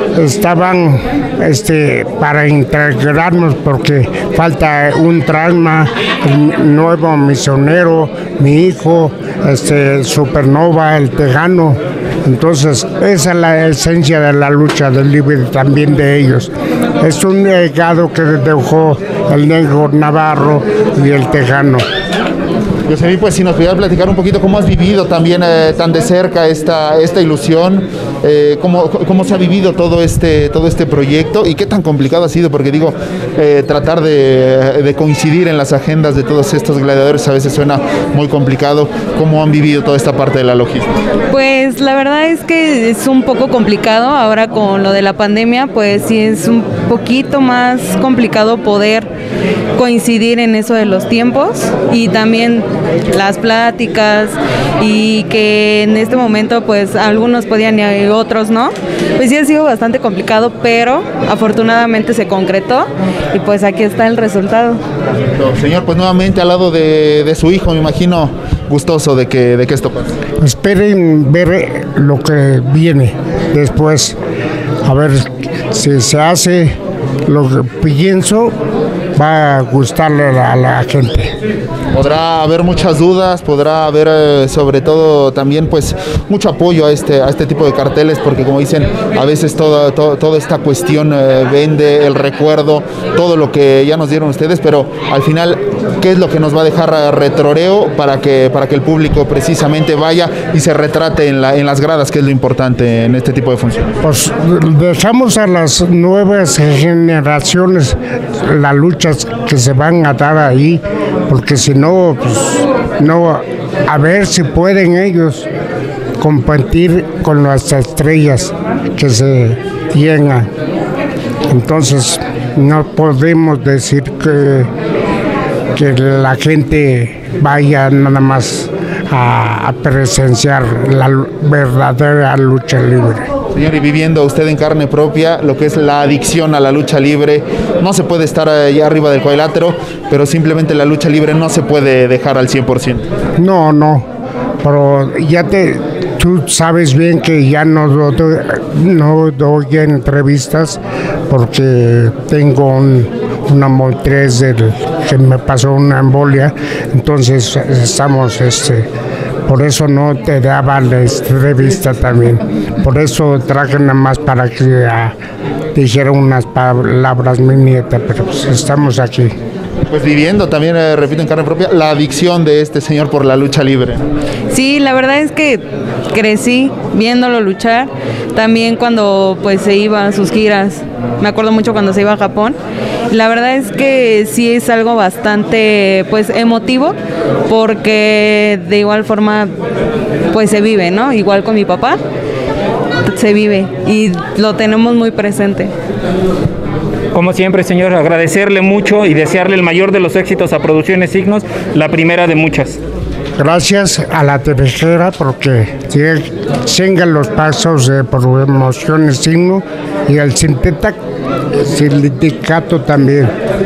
estaban este, para integrarnos porque falta un trauma, nuevo misionero, mi hijo, este, Supernova, el Tejano. Entonces, esa es la esencia de la lucha del libre también de ellos. Es un legado que dejó el negro Navarro y el Tejano. José, pues si nos pudiera platicar un poquito cómo has vivido también eh, tan de cerca esta, esta ilusión, eh, cómo, cómo, se ha vivido todo este, todo este proyecto y qué tan complicado ha sido, porque digo, eh, tratar de, coincidir en las agendas de todos estos gladiadores a veces suena muy complicado. ¿Cómo han vivido toda esta parte de la logística? Pues la verdad es que es un poco complicado ahora con lo de la pandemia, pues sí es un poquito más complicado poder coincidir en eso de los tiempos y también las pláticas y que en este momento pues algunos podían y otros no. Pues sí ha sido bastante complicado, pero afortunadamente se concretó y pues aquí está el resultado. Señor, pues nuevamente al lado de, su hijo, me imagino gustoso de que, de que esto pase. Esperen ver lo que viene después, a ver si se hace lo que pienso va a gustarle a la, gente. Podrá haber muchas dudas, podrá haber eh, sobre todo también pues mucho apoyo a este, a este tipo de carteles, porque como dicen, a veces toda, toda esta cuestión eh, vende el recuerdo, todo lo que ya nos dieron ustedes, pero al final, ¿qué es lo que nos va a dejar retroreo para que, para que el público precisamente vaya y se retrate en, la, en las gradas, que es lo importante en este tipo de funciones? Pues dejamos a las nuevas generaciones la lucha que se van a dar ahí, porque si no, pues, no, a ver si pueden ellos competir con las estrellas que se llegan. Entonces, no podemos decir que, que la gente vaya nada más a presenciar la verdadera lucha libre. Señor, y viviendo usted en carne propia lo que es la adicción a la lucha libre, no se puede estar allá arriba del cuadrilátero, pero simplemente la lucha libre no se puede dejar al 100%. No, no, pero ya te, tú sabes bien que ya no, do- no doy entrevistas porque tengo un, una del, que me pasó una embolia, entonces estamos, este, por eso no te daba la entrevista también, por eso traje nada más para que ah, dijera unas palabras mi nieta, pero pues estamos aquí. Pues viviendo también, eh, repito, en carne propia, la adicción de este señor por la lucha libre. Sí, la verdad es que crecí viéndolo luchar. También cuando pues se iba a sus giras. Me acuerdo mucho cuando se iba a Japón. La verdad es que sí es algo bastante pues emotivo porque de igual forma pues se vive, ¿no? Igual con mi papá se vive y lo tenemos muy presente. Como siempre, señor, agradecerle mucho y desearle el mayor de los éxitos a Producciones Signos, la primera de muchas. Gracias a la tercera porque sigue- sigan los pasos de promociones signo y Sintetac sindicato también.